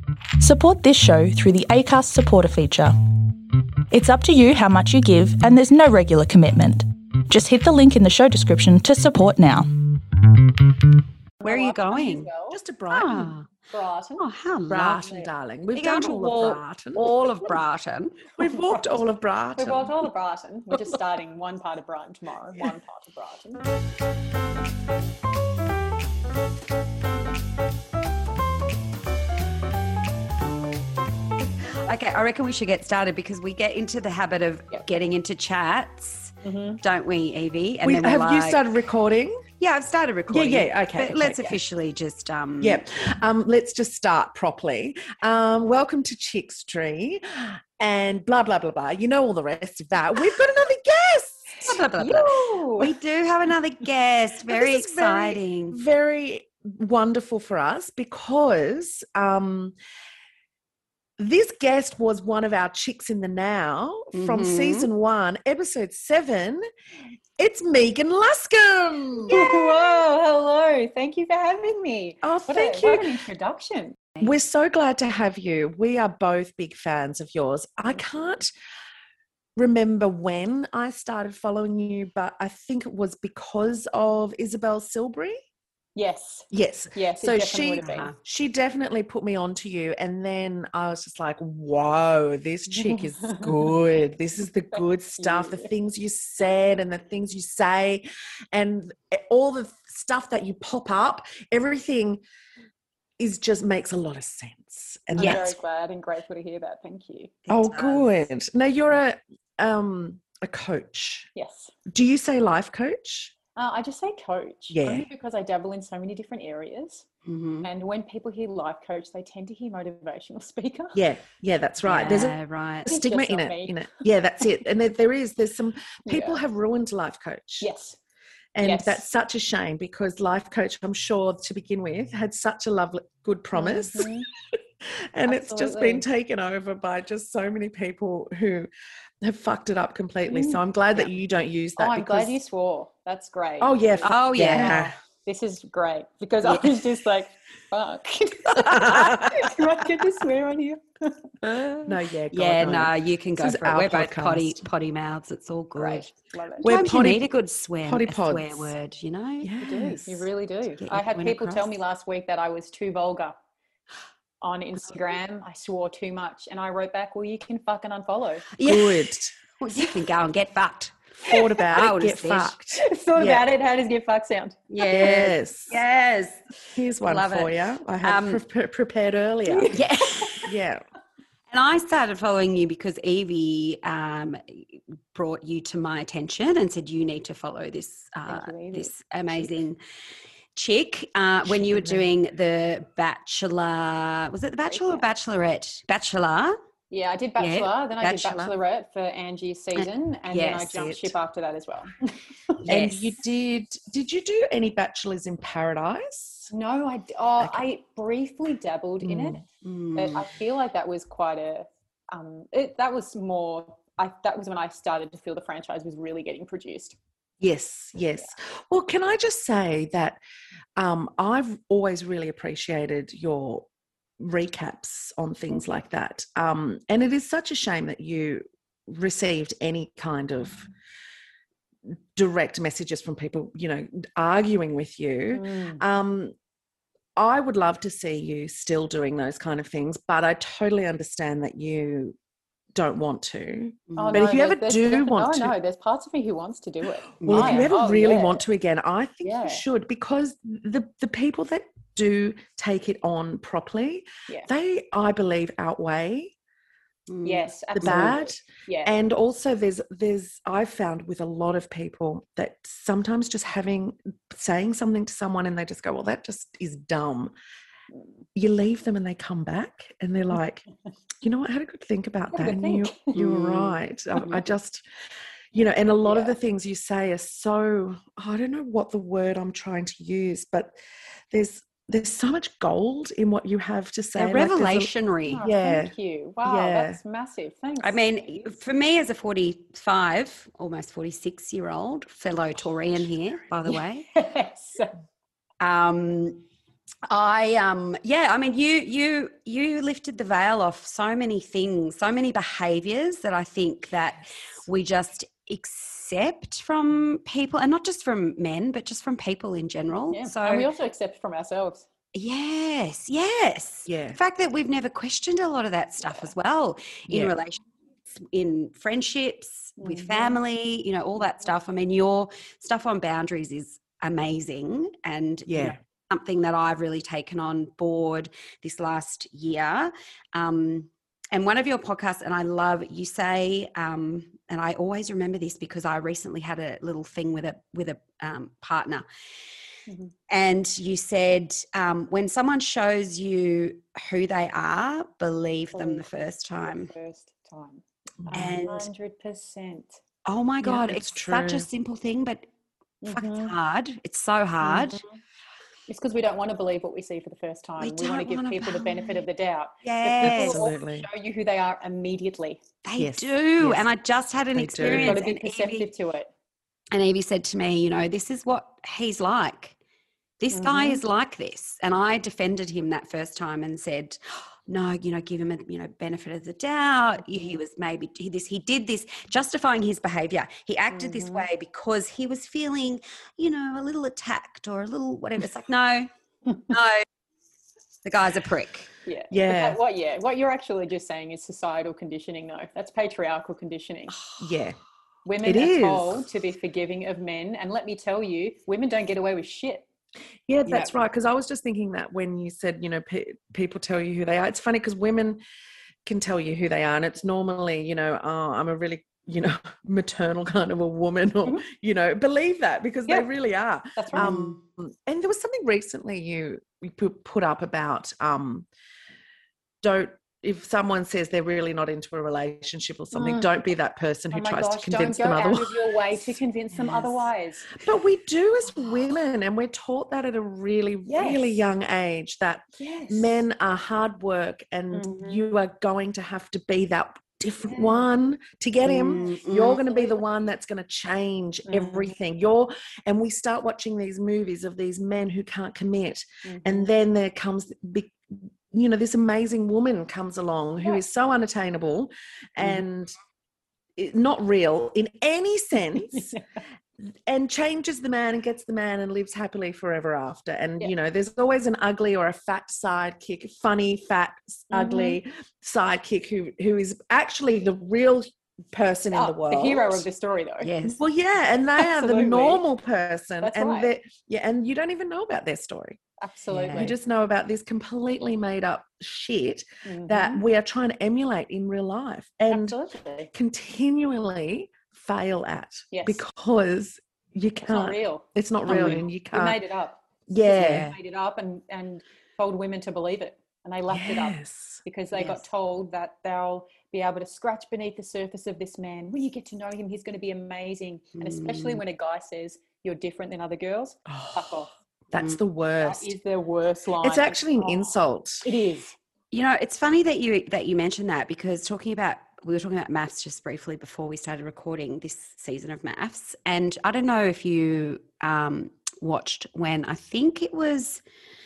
Support this show through the ACAST supporter feature. It's up to you how much you give, and there's no regular commitment. Just hit the link in the show description to support now. Where are you going? Just to Brighton. Ah. Brighton. Oh, how lovely. Brighton, darling. We've You're going done to all walk of Brighton. all of Brighton. We've walked all of Brighton. We've walked all of Brighton. We're just starting one part of Brighton tomorrow, one part of Brighton. Okay, I reckon we should get started because we get into the habit of Yep. getting into chats, don't we, Evie? And We- we're have you like- Hmm. started recording? Yeah, I've started recording. yeah, okay, But okay, let's yeah. officially just um Yep. Um, let's just start properly. Um, welcome to Chickstree and blah, blah, blah, blah. You know all the rest of that. We've got another guest. blah, blah, blah, blah. Yoo. We do have another guest. But Very this is very- exciting. Very wonderful for us because um, this guest was one of our Chicks in the Now from Mhm. season one, episode seven. It's Megan Luscombe. Whoa, hello. Thank you for having me. Oh, What thank a, you. What an introduction. We're so glad to have you. We are both big fans of yours. I can't remember when I started following you, but I think it was because of Isabel Silbury. Yes. Yes. Yes. So it definitely she- would have been. Uh-huh. She definitely put me on to you. And then I was just like, whoa, this chick is good. This is the good stuff, the you. things you said and the things you say, and all the stuff that you pop up, everything is just makes a lot of sense. And I'm Yeah. that's very glad and grateful to hear that. Thank you. Oh, It does. good. Now you're a um a coach. Yes. Do you say life coach? Uh, I just say coach Yeah. only because I dabble in so many different areas. Mhm. And when people hear life coach, they tend to hear motivational speaker. Yeah, yeah, that's right. There's a Oh, Yeah, right. It's stigma just in not it, me. in it. Yeah, that's it. And there, there is. There's some people Yeah. have ruined life coach. Yes. and yes. that's such a shame because life coach, I'm sure to begin with, had such a lovely, good promise, Mhm. and it's just been absolutely. taken over by just so many people who have fucked it up completely. Mm. So I'm glad that you don't use Oh, that. I'm glad because- you swore. That's great. Oh yeah. fuck Oh yeah. This is great because Yeah. I was just like, fuck. Do I get to swear on here? No, yeah. God, Yeah, no, you can go is for it. our We're both potty podcast. potty mouths. It's all good. Great. Love it. We're Sometimes potty- you need a good swear, potty a swear pods. word, you know? You do. Yes. You really do. Get I your had point people tell me across. last week that I was too vulgar on Instagram. I swore too much. And I wrote back, well, you can fucking unfollow. good. Well, you can go and get fucked. Thought I about would it. Get have said. fucked. Thought Yeah. about it. How does get fuck sound? Yes. Yes. Here's one Love for it. you. I had Um, pre- prepared earlier. Yeah. yeah. And I started following you because Evie um, brought you to my attention and said you need to follow this uh, Thank you, Evie. this amazing chick uh, when you were Chick. doing the Bachelor. Was it the Bachelor or Bachelorette? Bachelor. Yeah, I did Yeah, Bachelor, then I did Bachelor. Bachelorette for Angie's season, and then I yes, jumped it. ship after that as well. And you uh, did did you do any bachelors in paradise? No, I, d- oh, Okay. I briefly dabbled in it, Mm. but I Mm. feel like that was quite a um it, that was more I that was when I started to feel the franchise was really getting produced. Yes, yes. Well, can I just say that um, I've always really appreciated your recaps on things like that. Um, and it is such a shame that you received any kind of direct messages from people, you know, arguing with you. Um, I would love to see you still doing those kind of things, but I totally understand that you don't want to. Oh, mm. But if you there's- ever there's do defi- want oh, to- no, there's parts of me who wants to do it. Well, I if am. you ever Oh, really yeah. want to again, I think Yeah. you should because the the people that do take it on properly, Yeah. they I believe outweigh Mm. Yes, the absolutely. bad. Yeah. And also, there's there's I've found with a lot of people that sometimes just having saying something to someone and they just go, well, that just is dumb. You leave them and they come back and they're like, you know what, I had a good think about Had Mm. a that. good and you, think. you Mm. were right. I, I just, you know, and a lot of Yeah. the things you say are so I don't know what the word I'm trying to use, but there's there's so much gold in what you have to say. They're like, there's a- revelationary. Oh, yeah. Thank you. Wow, Yeah. that's massive. Thanks. I mean, for me as a 45, almost 46 year old fellow Taurian here, by the way, yes. um, I um yeah, I mean you you you lifted the veil off so many things, so many behaviors that I think that we just accept from people and not just from men, but just from people in general. Yeah. So and we also accept from ourselves. yes, yes. Yeah. The fact that we've never questioned a lot of that stuff as well in Yeah. Mm-hmm. relationships, in friendships, with Mhm. family, you know, all that stuff. I mean, your stuff on boundaries is amazing and you know, Yeah. something that I've really taken on board this last year. Um, and one of your podcasts, and I love you say, um, and I always remember this because I recently had a little thing with a with a um, partner, Mm-hmm. Mhm. and you said um, when someone shows you who they are, believe Oh. them the Believe first for the time. First time. And- hundred percent. Oh my Yeah, god, it's it's such a true. Mm-hmm. simple thing, but fuck, it's hard. It's so hard. Mm-hmm. It's because we don't want to believe what we see for the first time. We, want don't to give wanna people the benefit of the doubt. But Yes, people will Absolutely. show you who they are immediately. they Yes, do. yes. And I just had an They do. You've experience. E got to be and Evie- perceptive to it. And Evie said to me, you know, this is what he's like. This guy is like this. And I defended him that first time and said, no, you know, give him a you know benefit of the doubt. He he was maybe he, this. He did this, justifying his behaviour. He acted this Mhm. way because he was feeling, you know, a little attacked or a little whatever. It's like no, no, the guy's a prick. Yeah. But Yeah. that- what? Yeah. What you're actually just saying is societal conditioning, though. That's patriarchal conditioning. Yeah. Women Ah, It are is. told to be forgiving of men, and let me tell you, women don't get away with shit. Yeah, that's right. Because I was just thinking that when you said, you know, pe- people tell you who they are. It's funny because women can tell you who they are, and it's normally, you know, oh, I'm a really, you know, maternal kind of a woman, or Mhm. you know, believe that because Yeah. they really are. That's right. Um, and there was something recently you you pu- put up about um, don't if someone says they're really not into a relationship or something, Mm. don't be that person who oh my tries gosh! to Don't convince go them out otherwise. of your way to convince them Yes. otherwise. But we do as women, and we're taught that at a really, really Yes. young age that Yes. men are hard work and Mhm. you are going to have to be that different Yeah. Mm-hmm. one to get him. Mm, mm. You're going to be the one that's going to change Mhm. everything. You're, and we start watching these movies of these men who can't commit, Mhm. and then there comes big you know this amazing woman comes along who Yeah. Mm. is so unattainable and i- not real in any sense and changes the man and gets the man and lives happily forever after and Yeah. you know there's always an ugly or a fat sidekick funny fat s- Mhm. ugly sidekick who who is actually the real person Oh, in the world hero of the story, though. Yes. well yeah and they are Absolutely. the normal person That's and right. they yeah and you don't even know about their story Absolutely. you just know about this completely made up shit Mhm. that um, we are trying to emulate in real life and Absolutely. continually fail at Yes. because you It's not can't. real. It's not not real, real. and you We can't. made it up. Yeah. Made it up and and told women to believe it, and they lapped it up Yes. because they got Yes. told that they'll be able to scratch beneath the surface of this man. When you get to know him, he's going to be amazing. And especially Mm. when a guy says you're different than other girls, fuck Oh, off. that's Mm. the That worst. is the worst line. It's actually an Oh, insult. It is. You know, it's funny that you that you mentioned that because talking about we were talking about maths just briefly before we started recording this season of maths, and I don't know if you um, watched when I think it was.